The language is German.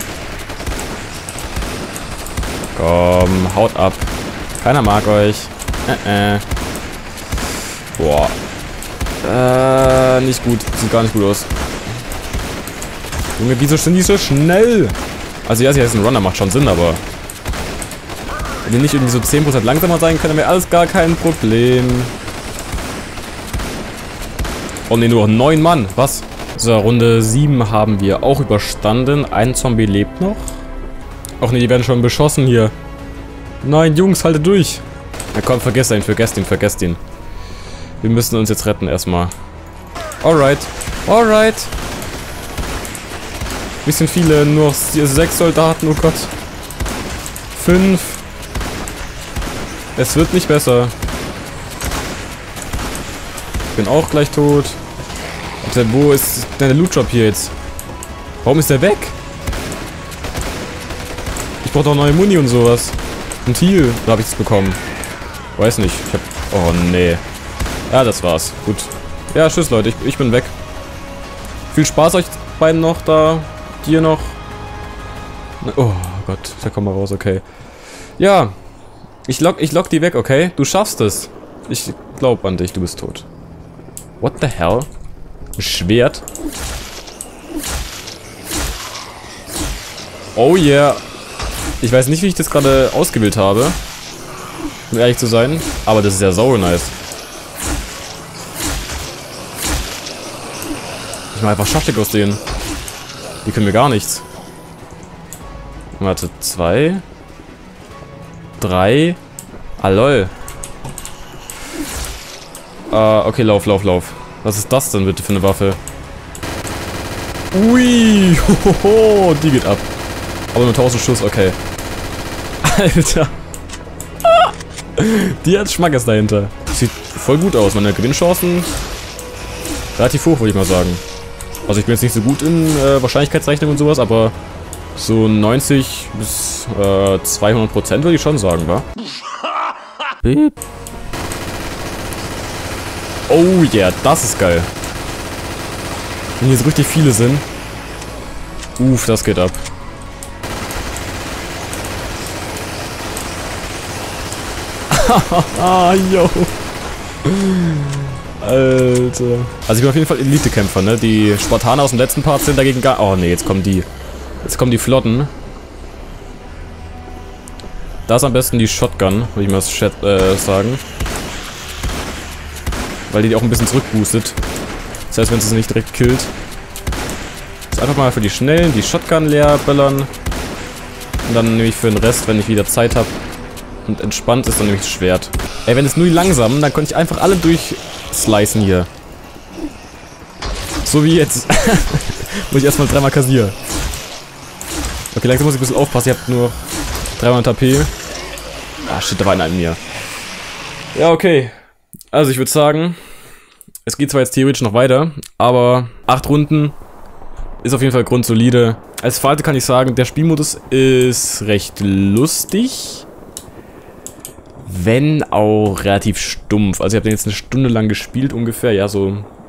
Komm, haut ab. Keiner mag euch. Äh, äh. Boah. Äh, nicht gut. Sieht gar nicht gut aus. Junge, wieso sind die so schnell? Also ja, sie heißt ein Runner, macht schon Sinn, aber... Wenn die nicht irgendwie so 10% langsamer sein können, wäre alles gar kein Problem. Oh ne, nur noch 9 Mann. Was? So, Runde 7 haben wir auch überstanden. Ein Zombie lebt noch. Ach ne, die werden schon beschossen hier. Nein, Jungs, haltet durch. Na komm, vergesst ihn, vergesst ihn, vergesst ihn. Wir müssen uns jetzt retten erstmal. Alright. Alright. Bisschen viele, nur sechs Soldaten, oh Gott. Fünf. Es wird nicht besser. Ich bin auch gleich tot. Warte, wo ist der Loot-Drop hier jetzt? Warum ist der weg? Ich brauche doch neue Muni und sowas. Und Heal, da habe ich es bekommen. Weiß nicht. Ich hab... Oh, nee. Ja, das war's. Gut. Ja, tschüss Leute, ich, ich bin weg. Viel Spaß euch beiden noch da. Dir noch. Oh Gott, da kommen wir raus, okay. Ja, ich lock, ich lock die weg, okay? Du schaffst es. Ich glaub an dich, du bist tot. What the hell? Ein Schwert? Oh yeah. Ich weiß nicht, wie ich das gerade ausgewählt habe. Um ehrlich zu sein. Aber das ist ja so nice. Ich mache einfach Schaschlik aus denen. Die können mir gar nichts. Warte, zwei. Drei. Ah, lol. Äh, okay, lauf, lauf, lauf. Was ist das denn bitte für eine Waffe? Ui, hohoho, die geht ab. Aber nur 1000 Schuss, okay. Alter. Die hat Schmackes dahinter. Sieht voll gut aus. Meine Gewinnchancen relativ hoch, würde ich mal sagen. Also ich bin jetzt nicht so gut in äh, Wahrscheinlichkeitsrechnung und sowas, aber so 90 bis äh, 200 Prozent würde ich schon sagen, wa? Oh yeah, das ist geil. Wenn hier so richtig viele sind. Uff, das geht ab. Yo. Alter. Also ich bin auf jeden Fall Elite-Kämpfer, ne? Die Spartaner aus dem letzten Part sind dagegen gar... Oh ne, jetzt kommen die. Jetzt kommen die Flotten. Da ist am besten die Shotgun, würde ich mal äh, sagen. Weil die, die auch ein bisschen zurückboostet. Das heißt, wenn sie es nicht direkt killt. Jetzt einfach mal für die Schnellen die Shotgun leer böllern. Und dann nehme ich für den Rest, wenn ich wieder Zeit habe und entspannt ist, dann nehme ich das Schwert. Ey, wenn es nur langsam, dann könnte ich einfach alle durchslicen hier. So wie jetzt. Muss ich erstmal dreimal kassieren. Okay, langsam muss ich ein bisschen aufpassen. Ihr habt nur 300 HP. Ah, shit, da war einer in mir. Ja, okay. Also, ich würde sagen, es geht zwar jetzt theoretisch noch weiter, aber 8 Runden ist auf jeden Fall grundsolide. Als Fazit kann ich sagen, der Spielmodus ist recht lustig. Wenn auch relativ stumpf. Also ich habe den jetzt eine Stunde lang gespielt ungefähr, ja, so